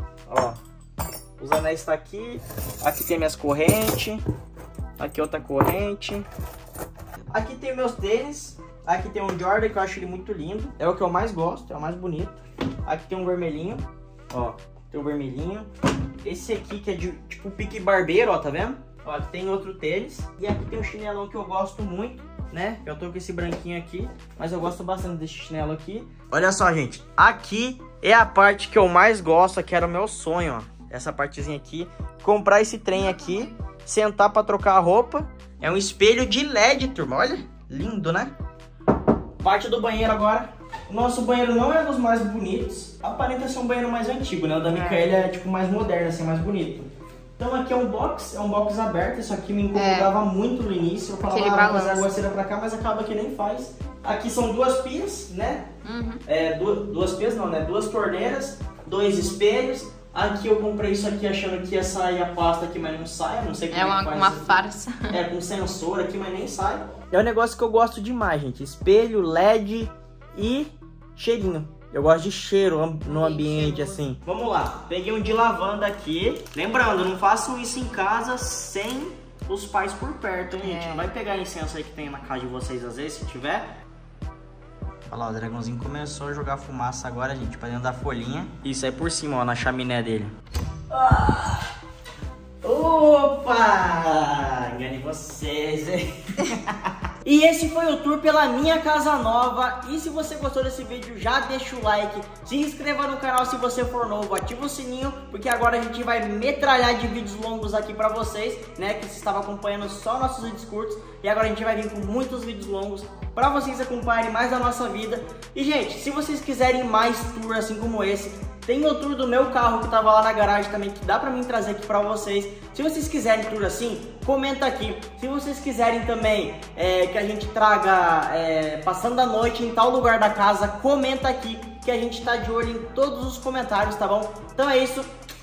Ó. Os anéis tá aqui. Aqui tem minhas correntes. Aqui outra corrente. Aqui tem meus tênis. Aqui tem um Jordan que eu acho ele muito lindo. É o que eu mais gosto, é o mais bonito. Aqui tem um vermelhinho. Ó, tem um vermelhinho. Esse aqui que é de tipo pique barbeiro, ó, tá vendo? Ó, tem outro tênis. E aqui tem um chinelão que eu gosto muito, né? Eu tô com esse branquinho aqui, mas eu gosto bastante desse chinelo aqui. Olha só, gente. Aqui é a parte que eu mais gosto, que era o meu sonho, ó. Essa partezinha aqui. Comprar esse trem aqui, sentar pra trocar a roupa. É um espelho de LED, turma. Olha, lindo, né? Parte do banheiro agora. O nosso banheiro não é dos mais bonitos. Aparenta ser um banheiro mais antigo, né? O da Micaela é tipo mais moderno, assim, mais bonito. Então aqui é um box, é um box aberto. Isso aqui me incomodava muito no início. Eu falava, Aquele ah, vou fazer a gosteira pra cá, mas acaba que nem faz. Aqui são duas pias, né? Uhum. É, duas, duas pias não, né? Duas torneiras, dois espelhos. Aqui eu comprei isso aqui achando que ia sair a pasta aqui, mas não sai. Não sei como É que uma, faz uma isso aqui. farsa. É, com sensor aqui, mas nem sai. É um negócio que eu gosto demais, gente. Espelho, LED e cheirinho. Eu gosto de cheiro no ambiente, assim. Vamos lá. Peguei um de lavanda aqui. Lembrando, não faço isso em casa sem os pais por perto, hein, gente? É. Não vai pegar incenso aí que tem na casa de vocês, às vezes, se tiver. Olha lá, o dragãozinho começou a jogar fumaça agora, gente, pra dentro da folhinha. Isso aí por cima, ó, na chaminé dele. Opa! Enganei vocês, hein? e esse foi o tour pela minha casa nova. E se você gostou desse vídeo, já deixa o like, se inscreva no canal se você for novo, ativa o sininho, porque agora a gente vai metralhar de vídeos longos aqui pra vocês, né? Que você estava acompanhando só nossos vídeos curtos. E agora a gente vai vir com muitos vídeos longos pra vocês acompanharem mais da nossa vida. E, gente, se vocês quiserem mais tour assim como esse, tem o tour do meu carro que tava lá na garagem também, que dá pra mim trazer aqui pra vocês. Se vocês quiserem tour assim, comenta aqui. Se vocês quiserem também é, que a gente traga é, passando a noite em tal lugar da casa, comenta aqui, que a gente tá de olho em todos os comentários, tá bom? Então é isso.